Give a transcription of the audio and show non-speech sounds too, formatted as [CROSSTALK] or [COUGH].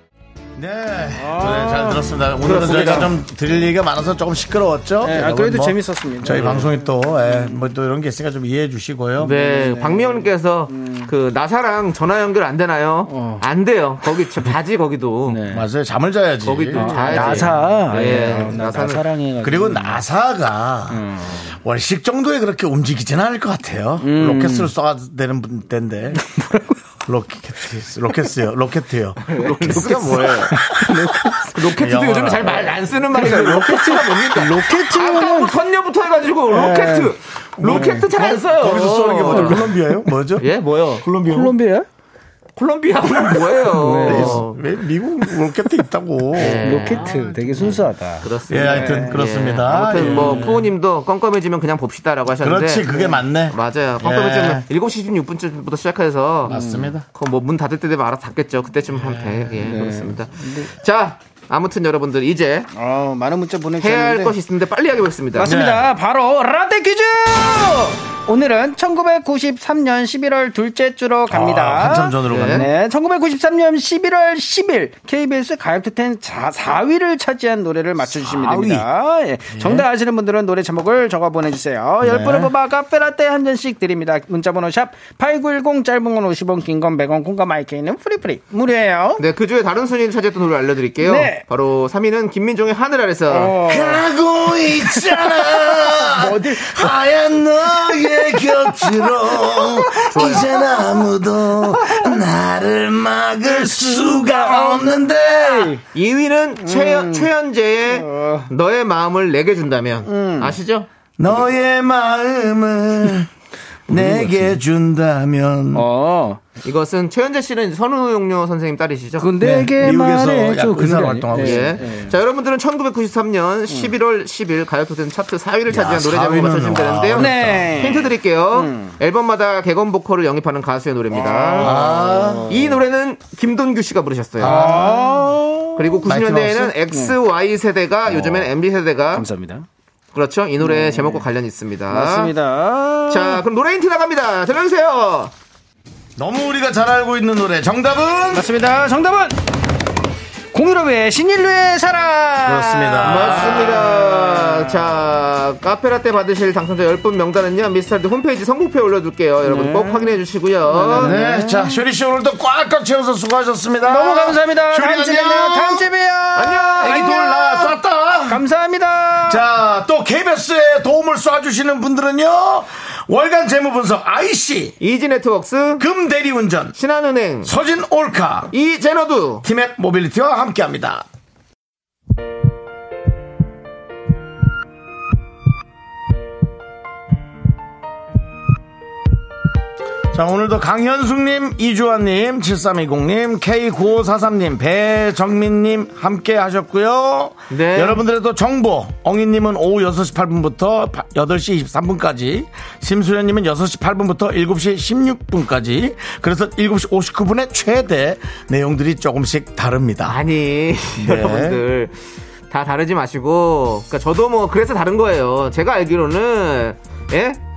네. 노래 잘 들었습니다. 오늘은 그렇습니다. 저희가 좀 드릴 얘기가 많아서 조금 시끄러웠죠? 네, 아, 여러분, 그래도 뭐 재밌었습니다. 저희 네. 방송이 또, 예, 뭐또 이런 게 있으니까 좀 이해해 주시고요. 네, 박미영님께서 그 나사랑 전화 연결 안 되나요? 음. 어. 안 돼요. 거기 저 바지 거기도. 네. 맞아요. 잠을 자야지. 거기도 자야지. 나사. 예, 예. 아, 나, 나사는- 사랑해가지고. 음. 그리고 나사가 월식 정도에 그렇게 움직이지는 않을 것 같아요. 음. 로켓을 쏴야 되는 분- 때인데. 로켓, 로켓이요. 로켓이요. 그 로켓가 뭐예요? 로켓도 영어라. 요즘 잘 말 안 쓰는 말인데 네. 로켓이가 뭡니까? 아까 뭐 로켓이면은 선녀부터 해가지고 로켓, 로켓 잘 안 써요. 네. 어. 거기서 쏘는 게 뭐죠? 콜롬비아요? 뭐죠? 예, 뭐요? 콜롬비아. 콜롬비아? [LAUGHS] 콜롬비아는 네. 뭐예요? 왜 미국 로켓이 있다고. [LAUGHS] 예. 로켓 되게 순수하다. 예, 그렇습니다. 하여튼 예, 그렇습니다. 아무튼 뭐 예. 프로님도 껌껌해지면 그냥 봅시다라고 하셨는데 그렇지, 그게 맞네. 맞아요. 예. 껌껌해지면 7시 16분쯤부터 시작해서 음, 맞습니다. 네. 그뭐문 닫을 때 되면 알아서 닫겠죠. 그때쯤 한 100. 예, 그렇습니다. 자, 아무튼 여러분들 이제 어, 많은 문자 해야 할 보내주셨는데. 것이 있는데 빨리 하게 보겠습니다. 맞습니다. 바로 라떼 퀴즈! 오늘은 1993년 11월 둘째 주로 갑니다. 아, 한참 전으로 네. 갔네. 네, 1993년 11월 10일 KBS 가요투텐 4위를 차지한 노래를 맞춰주시면 됩니다. 예. 네. 정답 아시는 분들은 노래 제목을 적어 보내주세요. 열 10분을 뽑아 카페라떼 한 잔씩 드립니다. 문자번호 샵8910 짧은 건 50원 긴 건 100원 콩과 마이크는 프리프리 무료예요. 네, 그 주에 다른 순위 차지했던 노래 알려드릴게요. 네. 어. 바로 3위는 김민종의 하늘 아래서. 가고 [LAUGHS] 있잖아. 어디? 하얀 너의 곁으로 이젠 아무도 나를 막을 수가 없는데 음. 2위는 최연, 최연재의 어. 너의 마음을 내게 준다면. 아시죠? 너의 [LAUGHS] 마음을 내게 준다면 어. 이것은 최연재 씨는 선우용료 선생님 딸이시죠? 내게 미국에서 말해줘. 약 그 의사로 노래. 활동하고 네. 있어요. 예. 자, 여러분들은 1993년 11월 10일 가요토텐 차트 4위를 차지한 노래 4위는 제목을 맞춰주시면 와, 되는데요. 네. 힌트 드릴게요. 앨범마다 개건 보컬을 영입하는 가수의 노래입니다. 이 노래는 김동규 씨가 부르셨어요. 그리고 마이클 90년대에는 XY 세대가 요즘엔 MB 세대가 감사합니다. 그렇죠. 이 노래 제목과 관련이 있습니다. 맞습니다. 자, 그럼 노래 힌트 나갑니다. 들어주세요. 너무 우리가 잘 알고 있는 노래 정답은 맞습니다. 정답은 공유럽의 신인류의 사랑. 맞습니다. 자, 카페라떼 받으실 당첨자 10분 명단은요, 미스터드 홈페이지 선곡표에 올려둘게요. 여러분 꼭 확인해 주시고요. 네, 자 쇼리 씨 오늘도 꽉꽉 채워서 수고하셨습니다. 너무 감사합니다. 쇼리 다음 주에 안녕. 봬요. 다음 주에 봬요. 안녕. 애기 돌 나와 쌌다. 감사합니다. 자, 또 KBS에 도움을 쏴주시는 분들은요, 월간 재무분석 IC, 이지 네트웍스, 금대리운전, 신한은행, 서진 올카, 이제너두. 티맵 모빌리티와 함께 합니다. 자, 오늘도 강현숙님, 이주환님, 7320님, K9543님, 배정민님 함께 하셨고요. 네. 여러분들의 또 정보, 엉이님은 오후 6시 8분부터 8시 23분까지, 심수련님은 6시 8분부터 7시 16분까지, 그래서 7시 59분에 최대 내용들이 조금씩 다릅니다. 아니, 네. 여러분들. 다 다르지 마시고. 그러니까 저도 뭐, 그래서 다른 거예요. 제가 알기로는, 예?